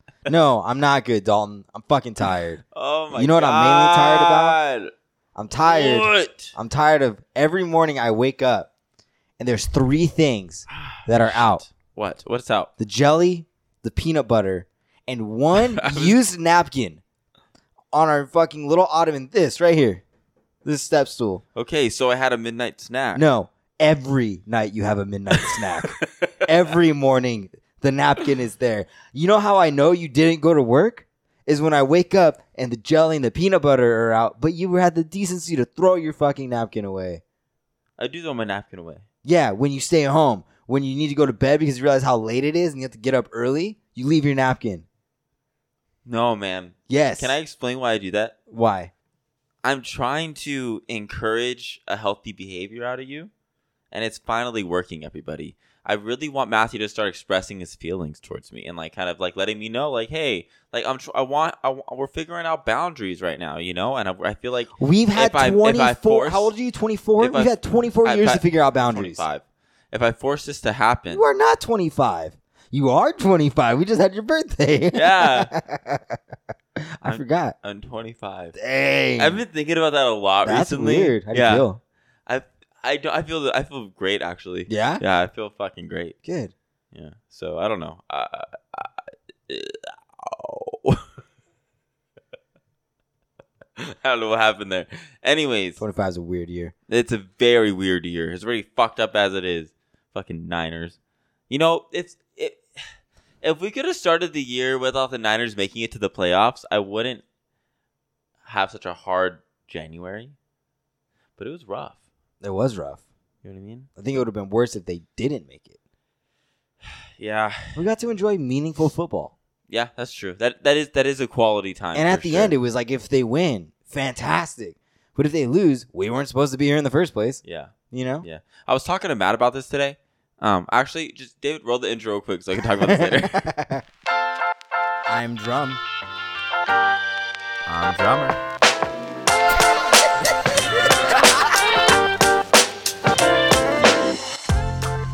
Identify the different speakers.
Speaker 1: No, I'm not good, Dalton. I'm fucking tired.
Speaker 2: Oh my!
Speaker 1: You know what I'm mainly tired about?
Speaker 2: God.
Speaker 1: I'm tired.
Speaker 2: What?
Speaker 1: I'm tired of every morning I wake up and there's three things
Speaker 2: Ah,
Speaker 1: that are out.
Speaker 2: What? What's out?
Speaker 1: the jelly, the peanut butter, and one
Speaker 2: I was-
Speaker 1: used napkin on our fucking little ottoman. This right here, this step stool.
Speaker 2: Okay, so I had a midnight snack.
Speaker 1: No, every night you have a midnight snack. Every morning the napkin is there. You know how I know you didn't go to work is when I wake up and the jelly and the peanut butter are out, but you had the decency to throw your fucking napkin away.
Speaker 2: I do throw my napkin away.
Speaker 1: Yeah, when you stay at home, when you need to go to bed because you realize how late it is and you have to get up early, you leave your napkin.
Speaker 2: No, man.
Speaker 1: Yes.
Speaker 2: Can I explain why I do that?
Speaker 1: Why?
Speaker 2: I'm trying to encourage a healthy behavior out of you, and it's finally working, everybody. I really want Matthew to start expressing his feelings towards me and like kind of like letting me know, like, hey, like I'm, tr- I want, I, wa- we're figuring out boundaries right now, you know, and I, I feel like
Speaker 1: We've had
Speaker 2: If I- if I
Speaker 1: 24.
Speaker 2: force-
Speaker 1: how old are you? 24?
Speaker 2: if
Speaker 1: We've
Speaker 2: I-
Speaker 1: had 24
Speaker 2: I've
Speaker 1: years
Speaker 2: had
Speaker 1: to figure out boundaries.
Speaker 2: 25. If I force this to happen,
Speaker 1: You are not 25. You are 25. We just had your birthday.
Speaker 2: Yeah.
Speaker 1: I
Speaker 2: I'm-
Speaker 1: forgot.
Speaker 2: I'm 25.
Speaker 1: Dang.
Speaker 2: I've been thinking about that a lot
Speaker 1: That's
Speaker 2: recently.
Speaker 1: weird. How do
Speaker 2: yeah,
Speaker 1: you feel?
Speaker 2: I don't. I feel. I feel great actually.
Speaker 1: Yeah?
Speaker 2: Yeah, I feel fucking great.
Speaker 1: Good.
Speaker 2: Yeah. So I don't know. Uh, uh, uh, I don't know what happened there. Anyways,
Speaker 1: 25 is a weird year.
Speaker 2: it's a very weird year. It's already fucked up as it is. Fucking Niners. You know, it's it. If we could have started the year without the Niners making it to the playoffs, I wouldn't have such a hard January. But it was rough.
Speaker 1: It was rough.
Speaker 2: You know what I mean?
Speaker 1: I think it would have been worse if they didn't make it.
Speaker 2: Yeah,
Speaker 1: We got to enjoy meaningful football.
Speaker 2: yeah, that's true. That that is that is a quality time.
Speaker 1: and
Speaker 2: for
Speaker 1: at the
Speaker 2: sure.
Speaker 1: end, it was like if they win, fantastic. But if they lose, we weren't supposed to be here in the first place.
Speaker 2: yeah.
Speaker 1: You know?
Speaker 2: Yeah. I was talking to Matt about this today. Um, actually, just David, roll the intro real quick so I can talk about this later.
Speaker 1: I'm drum.
Speaker 2: I'm drummer.